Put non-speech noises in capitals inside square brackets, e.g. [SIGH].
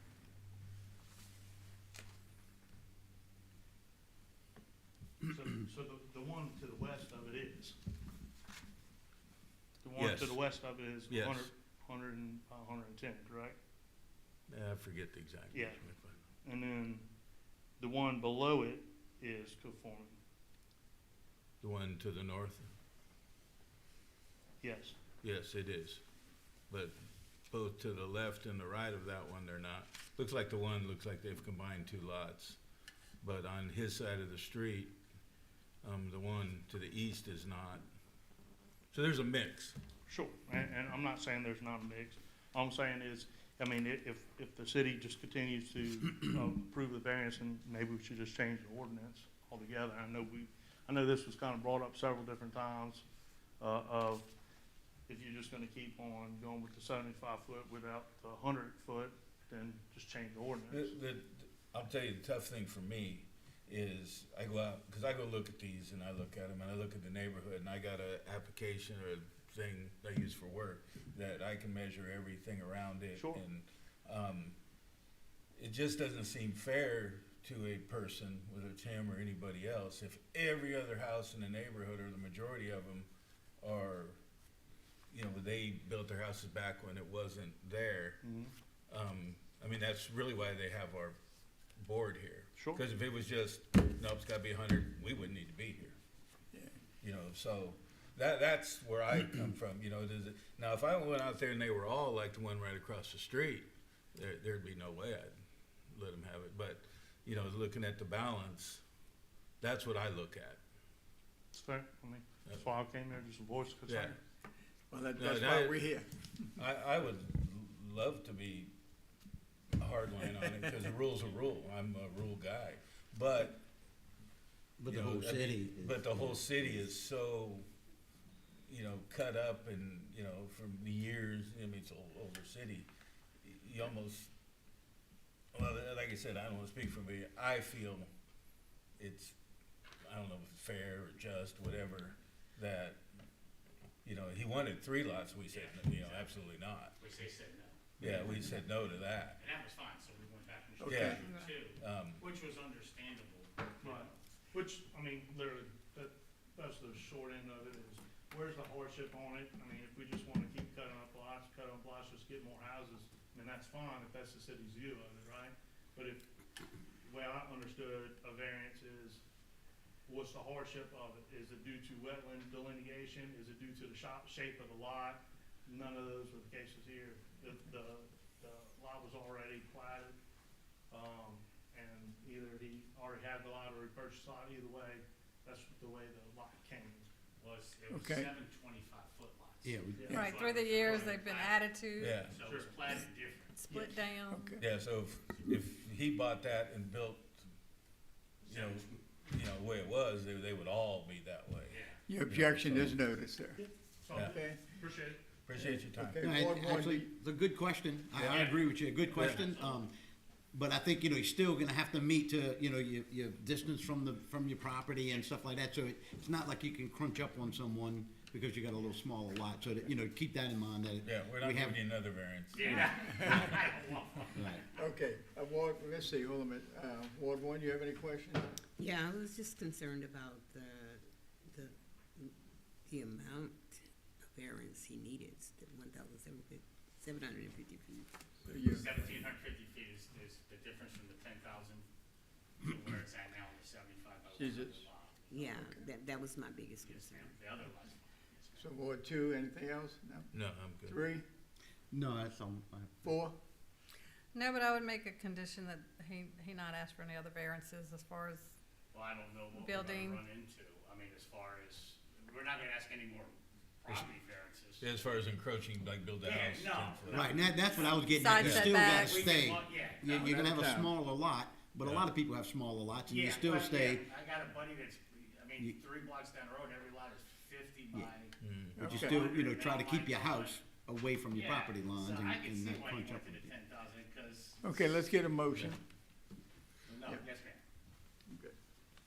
So, so the, the one to the west of it is? The one to Yes. the west of it is Yes. 100 100 and, uh, 110, correct? I forget the exact. Yeah. measurement, but- And then the one below it is conforming, The one to the north? yes. Yes, it is. But both to the left and the right of that one, they're not. Looks like the one, looks like they've combined two lots. But on his side of the street, um, the one to the east is not. So there's a mix. Sure, and, and I'm not saying there's not a mix. All I'm saying is, I mean, i- if, if the city just continues to uh, approve the variance, and maybe we should just change the ordinance altogether. I know we, I know this was kind of brought up several different times, uh, of if you're just gonna keep on going with the seventy-five foot without the hundred foot, then just change the The, ordinance. the, I'll tell you, the tough thing for me is I go out, cause I go look at these and I look at them and I look at the neighborhood and I got a application or a thing I use for work that I can measure everything around it. Sure. And, um, it just doesn't seem fair to a person, whether it's him or anybody else, if every other house in the neighborhood or the majority of them are, you know, they built their houses back when it wasn't there. Mhm. Um, I mean, that's really why they have our board here. Sure. Because if it was just, nope, it's gotta be hundred, we wouldn't need to be here. You know, so that, that's where I come from, you know, does it, now if I went out there and they were all like the one right across the street, there, there'd be no way I'd let them have it, but, you know, looking at the balance, that's what I look at. It's fair, I mean, that's why I came there, just to voice of concern. Well, that, No, that's why that- we're here. I, I would love to be hardline on it, because a rule's a rule, I'm a rule guy, but But you the know, whole I mean, city. is- But the whole city is so, you know, cut up and, you know, from the years, I mean, it's an older city. You almost, well, like I said, I don't wanna speak for me. I feel it's, I don't know if it's fair or just, whatever, that, you know, he wanted three lots, we said, you know, absolutely not. which they said no. Yeah, we said no to that. And that was fine, so we went back and Okay. changed it too, Um, which was understandable. Right, which, I mean, literally, that, that's the short end of it is, where's the hardship on it? I mean, if we just wanna keep cutting up lots, cut up lots, just get more houses, I mean, that's fine if that's the city's view of it, right? But if, the way I understood a variance is, what's the hardship of it? Is it due to wetland delineation? Is it due to the shop, shape of the lot? None of those were the cases here. The, the, the lot was already platted. Um, and either he already had the lot or he purchased the lot, either way, that's the way the lot came. Was, it was Okay. seven twenty-five foot lots. Yeah, we- Yeah. Right, through the years, they've been added to, yeah, So it was platted different. split down. Okay. yeah, so if, if he bought that and built, you know, you know, the way it was, they, they would all be that way. Yeah. Your objection is noticed, sir. So, Yeah. Okay? appreciate it. Appreciate your time. Okay, No, and Ward one, Actually, do- it's a good question. I, I Yeah. agree with you. Good question. Um, but I think, you know, you're still gonna have to meet to, you know, your, your distance from the, from your property and stuff like that. So it, it's not like you can crunch up on someone because you got a little smaller lot. So that, you know, keep that in mind that. Yeah, we're not we have- giving you another variance. Yeah. I don't want one. Right. Okay, uh, Ward, let's see, hold on a minute. Uh, Ward one, you have any questions? Yeah, I was just concerned about the, the, the amount of variance he needed, the one thousand seven fifty, seven hundred and fifty feet. You- [LAUGHS] Seventeen hundred fifty feet is, is the difference from the ten thousand to where it's at now, the seventy-five by one hundred Jesus. lot. Yeah, that, that was my biggest Yes, concern. ma'am. The other lots. Yes, ma'am. So Ward two, anything else? No, No? I'm good. Three, No, that's all. I- four? No, but I would make a condition that he, he not ask for any other variances as far as, Well, I don't know what we're Building. gonna run into. I mean, as far as, we're not gonna ask any more property variances. Yeah, As far as encroaching, like build a Yeah, house. no, 10 foot. Right, and that, that's what I was getting Side at. You still gotta setbacks. We can stay. walk- Yeah. You, no, you're gonna have that's down. a smaller lot, but a lot of people have smaller lots and you Yeah, still but, yeah, stay. I got a buddy that's, I mean, You- three blocks down the road, every lot is fifty by. Yeah. But you Okay. still, you know, try to keep your house away from your Yeah, property lines so and, I can and see not why you crunch up. went on to the ten thousand, cause, Okay, let's get a motion. no, Yeah. yes, ma'am.